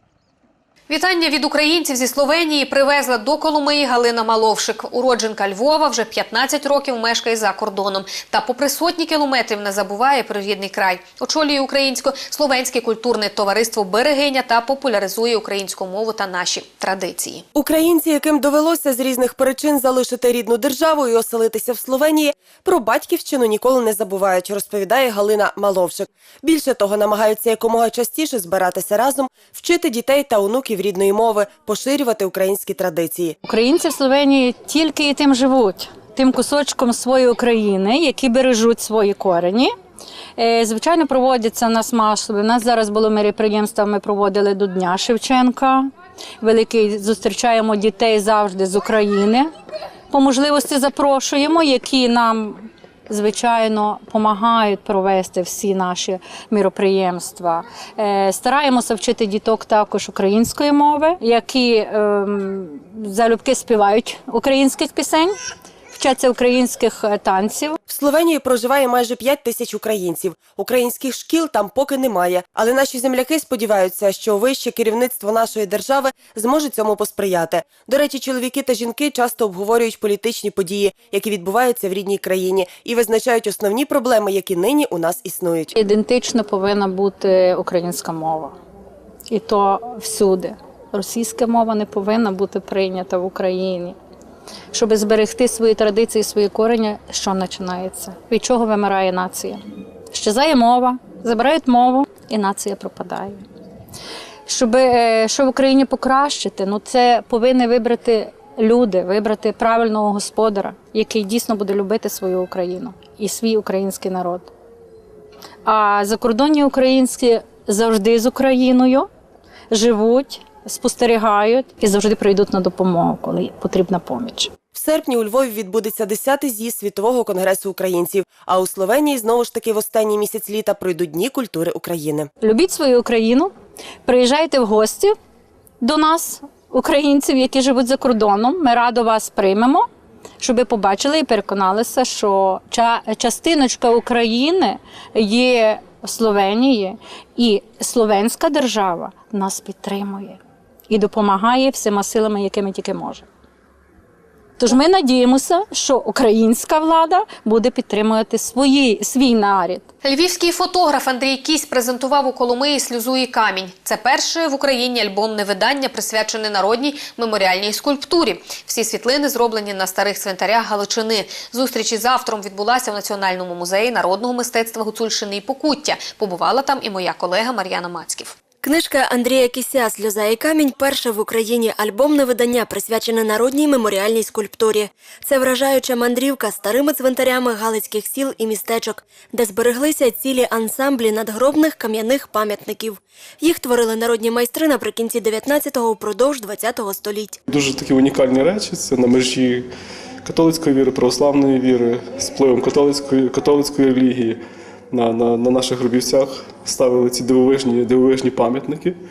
Вітання від українців зі Словенії привезла до Коломиї Галина Маловшик. Уродженка Львова вже 15 років мешкає за кордоном. Та попри сотні кілометрів не забуває про рідний край. Очолює українсько-словенське культурне товариство Берегиня та популяризує українську мову та наші традиції. Українці, яким довелося з різних причин залишити рідну державу і оселитися в Словенії, про батьківщину ніколи не забувають, розповідає Галина Маловчик. Більше того, намагаються якомога частіше збиратися разом, вчити дітей та онуків рідної мови, поширювати українські традиції. Українці в Словенії тільки і тим живуть, тим кусочком своєї України, які бережуть свої корені. Е, Звичайно, проводяться у нас масово. У нас зараз було мероприємство, ми проводили до Дня Шевченка. Великий зустрічаємо дітей завжди з України. По можливості запрошуємо, які нам звичайно допомагають провести всі наші міроприємства. Е, Стараємося вчити діток також української мови, які ем, залюбки співають українських пісень, вчаться українських е, танців. В Словенії проживає майже 5 тисяч українців. Українських шкіл там поки немає. Але наші земляки сподіваються, що вище керівництво нашої держави зможе цьому посприяти. До речі, чоловіки та жінки часто обговорюють політичні події, які відбуваються в рідній країні, і визначають основні проблеми, які нині у нас існують. Ідентично повинна бути українська мова. І то всюди. Російська мова не повинна бути прийнята в Україні. Щоб зберегти свої традиції, свої корені, що починається? Від чого вимирає нація? Щезає мова, забирають мову, і нація пропадає. Щоб е, що в Україні покращити, ну це повинні вибрати люди, вибрати правильного господара, який дійсно буде любити свою Україну і свій український народ. А закордонні українські завжди з Україною живуть, спостерігають і завжди прийдуть на допомогу, коли потрібна поміч. В серпні у Львові відбудеться 10-й з'їзд світового конгресу українців. А у Словенії знову ж таки в останній місяць літа пройдуть дні культури України. Любіть свою Україну, приїжджайте в гості до нас, українців, які живуть за кордоном. Ми радо вас приймемо, щоб ви побачили і переконалися, що ча- частиночка України є в Словенії, і словенська держава нас підтримує і допомагає всіма силами, якими тільки може. Тож ми надіємося, що українська влада буде підтримувати свої, свій нарід. Львівський фотограф Андрій Кісь презентував у Коломиї сльозу і камінь. Це перше в Україні альбомне видання, присвячене народній меморіальній скульптурі. Всі світлини зроблені на старих цвинтарях Галичини. Зустріч із автором відбулася в Національному музеї народного мистецтва Гуцульщини і Покуття. Побувала там і моя колега Мар'яна Мацьків. Книжка Андрія Кися Сльоза і камінь перше в Україні альбомне видання, присвячене народній меморіальній скульптурі. Це вражаюча мандрівка старими цвинтарями галицьких сіл і містечок, де збереглися цілі ансамблі надгробних кам'яних пам'ятників. Їх творили народні майстри наприкінці 19-го упродовж 20-го століть. Дуже такі унікальні речі. Це на межі католицької віри, православної віри, з впливом католицької, католицької релігії. На, на, на наших гробівцях ставили ці дивовижні, дивовижні пам'ятники.